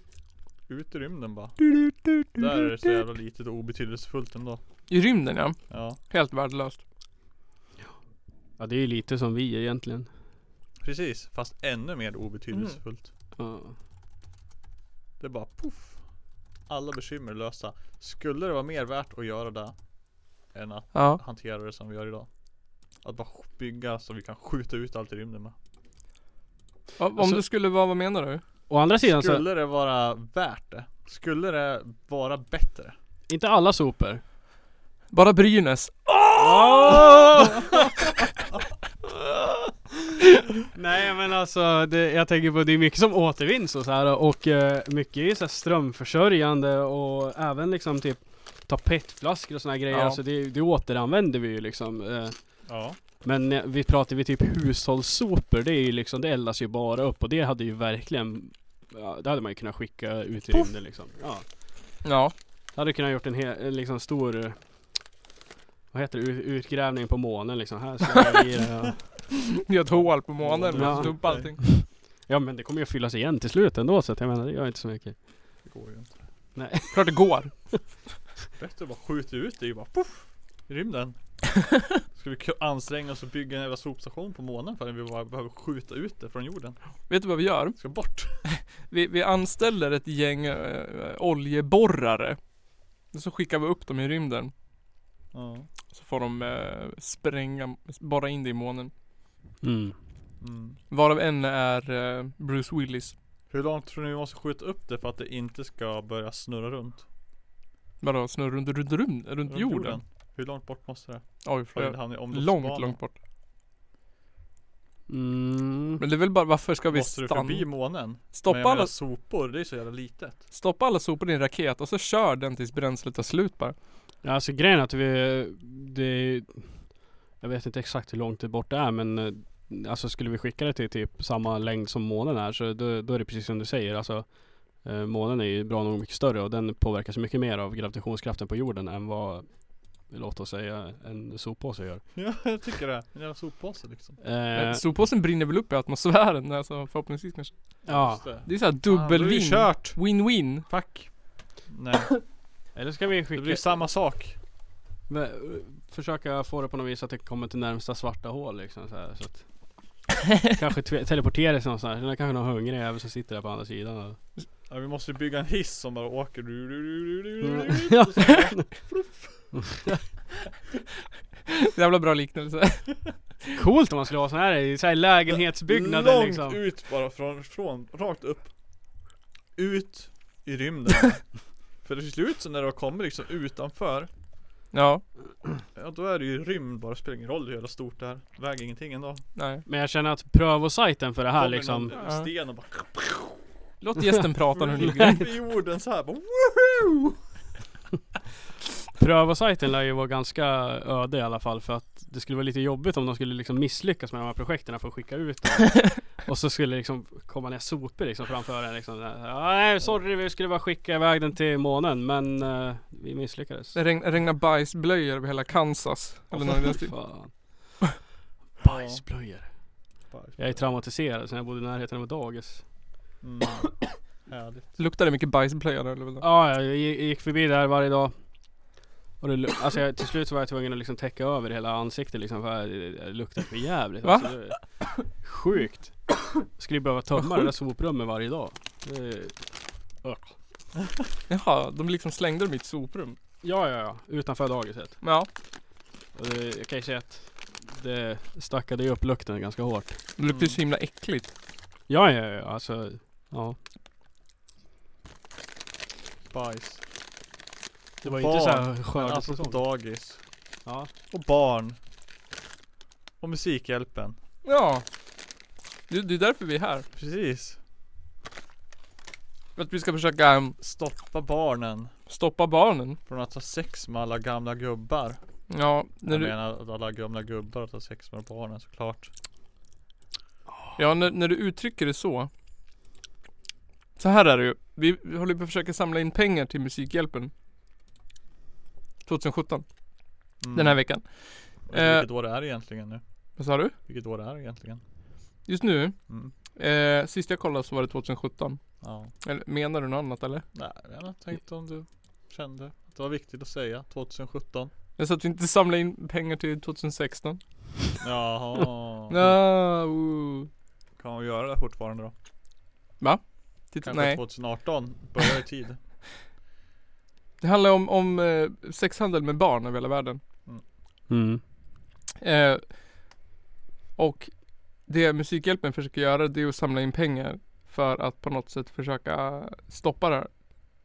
Ut i rymden bara Där är det så jävla litet och obetydelsefullt ändå I rymden ja, Ja helt värdelöst. Ja det är ju lite som vi egentligen. Precis, fast ännu mer obetydelsefullt Ja. Det är bara poff Alla bekymmer är lösta Skulle det vara mer värt att göra det Än att Ja. hantera det som vi gör idag Att bara bygga så vi kan skjuta ut allt i rymden med Om Alltså- det skulle vara, vad menar du? Å andra sidan så, Skulle det vara värt det? Skulle det vara bättre? inte alla sopor. Bara Brynäs. Nej men alltså, det, jag tänker på det är mycket som återvinns och så här och eh, mycket är ju så här strömförsörjande och även liksom typ tapetflaskor och såna här grejer. Ja. Alltså det, det återanvänder vi ju liksom. Eh, Ja men eh, vi pratar vi typ hushållssopor, det är ju liksom, det eldas ju bara upp och det hade ju verkligen Ja, det hade man ju kunnat skicka ut i rymden liksom. Ja. Ja. Hade kunnat gjort en hel, en liksom stor eh, Vad heter det? Ut- Utgrävning på månen liksom. Här slänger vi i det. Ja. Gör ett hål på månen Ja. och så upp allting. ja men det kommer ju att fyllas igen till slut ändå så att jag menar det gör inte så mycket. Det går ju inte Klart det går. Bättre att bara skjuta ut det är ju bara poff I rymden Ska vi k- anstränga oss och bygga en jävla sopstation på månen för att vi bara behöver skjuta ut det från jorden? Vet du vad vi gör? Ska bort! Vi, vi anställer ett gäng eh, oljeborrare. Och så skickar vi upp dem i rymden. Ja Så får de eh, spränga, borra in det i månen. Mm. mm. Varav en är eh, Bruce Willis. Hur långt tror ni vi måste skjuta upp det för att det inte ska börja snurra runt? Vadå, snurr runt, runt, runt, runt Runt jorden? Hur långt bort måste det? Oj, För att för det hamnar i långt, omloppsbanan. långt bort. Mm. Men det är väl bara varför ska vi Måste det förbi stanna? månen? Men Stoppa jag menar, alla, sopor, det är så jävla litet stoppa alla sopor i en raket och så kör den tills bränslet tar slut bara. Ja, Alltså grejen är att vi, det är, Jag vet inte exakt hur långt det bort det är men eh, Alltså skulle vi skicka det till typ samma längd som månen är så då, då är det precis som du säger alltså eh, Månen är ju bra nog mycket större och den påverkas mycket mer av gravitationskraften på jorden än vad Låt oss säga en soppåse gör. Ja jag tycker det, en jävla soppåse liksom Eh, Men Soppåsen brinner väl upp i atmosfären alltså förhoppningsvis kanske. ja. Just det. Det är såhär Fan, då är det ju dubbelvinn. kört! Win-win. Fuck Nej, Eller ska vi det skicka blir samma sak Men, eh, Försöka få det på något vis att det kommer till närmsta svarta hål liksom så, här, så att Kanske tve- teleportera sig någonstans, eller kanske någon hungrig jävel som sitter där på andra sidan och... Ja, vi måste ju bygga en hiss som bara åker du, du, du, du, du, du. Mm. Ja. Jävla bra liknelse. Coolt om man skulle ha sån här i så här lägenhetsbyggnader Långt liksom ut bara från, från, rakt upp ut i rymden. För till slut så när du kommer liksom utanför, Ja, ja då är det ju rymd bara, det spelar ingen roll hur jävla stort det är. Väger ingenting ändå. nej. Men jag känner att prövosajten för det här Kommer liksom någon Ja. Sten och bara Låt gästen prata nu Nygren. upp i jorden så här. Bara, woohoo! Prövosajten lär ju vara ganska öde i alla fall för att det skulle vara lite jobbigt om de skulle liksom misslyckas med de här projekten för att skicka ut dem. Och så skulle det liksom komma ner sopor liksom framför en liksom. "Ah, Nej sorry vi skulle bara skicka iväg den till månen men eh, vi misslyckades. Det regn, regnar bajsblöjor över hela Kansas. Eller något i den stilen. Fan. Ja. Bajsblöjor. Bara, Jag är traumatiserad sen jag bodde i närheten av ett dagis. Mm. Härligt. Luktar det mycket bajsblöja där eller? vad? Ja, jag gi- gick förbi där varje dag. Och det, lu- alltså jag, till slut så var jag tvungen att liksom täcka över hela ansiktet liksom för det det luktade för jävligt. Va? Alltså, det, sjukt. Skulle ju behöva tömma det där soprummet varje dag. Det- Jaha, de liksom slängde dem i ett soprum. Ja, ja, ja. Utanför dagiset. Ja. Och det, jag kan ju säga att det stackade ju upp lukten ganska hårt. Det luktar ju så himla äckligt. Ja, ja, ja. Alltså, ja. Bajs. Det var ju Barn. inte så här Men alltså på skördesäsong. dagis. Ja. Och barn. Och Musikhjälpen. Ja. Det, det är därför vi är här. Precis. För att vi ska försöka um, Stoppa barnen stoppa barnen. från att ha sex med alla gamla gubbar. Ja, när Jag du, menar att alla gamla gubbar att ha sex med barnen såklart. ja, när, när du uttrycker det så. Så här är det ju. Vi, vi håller på att försöka samla in pengar till Musikhjälpen. 2017. Mm. Den här veckan. Eh. Jag vet inte Vilket år det är egentligen nu? Vad sa du? Vilket år det är egentligen? Just nu, Mm. eh, sist jag kollade så var det 2017. Ja. Eller menar du något annat eller? Nej, jag tänkte om du kände att det var viktigt att säga 2017. Jag sa att vi inte samlar in pengar till 2016. Jaha. Ah, ooh. Kan vi göra det fortfarande då? Titta, Kanske nej. 2018 börjar i tid. Det handlar om, om eh, sexhandel med barn över hela världen. Mm. Eh, och det Musikhjälpen försöker göra det är att samla in pengar för att på något sätt försöka stoppa det här.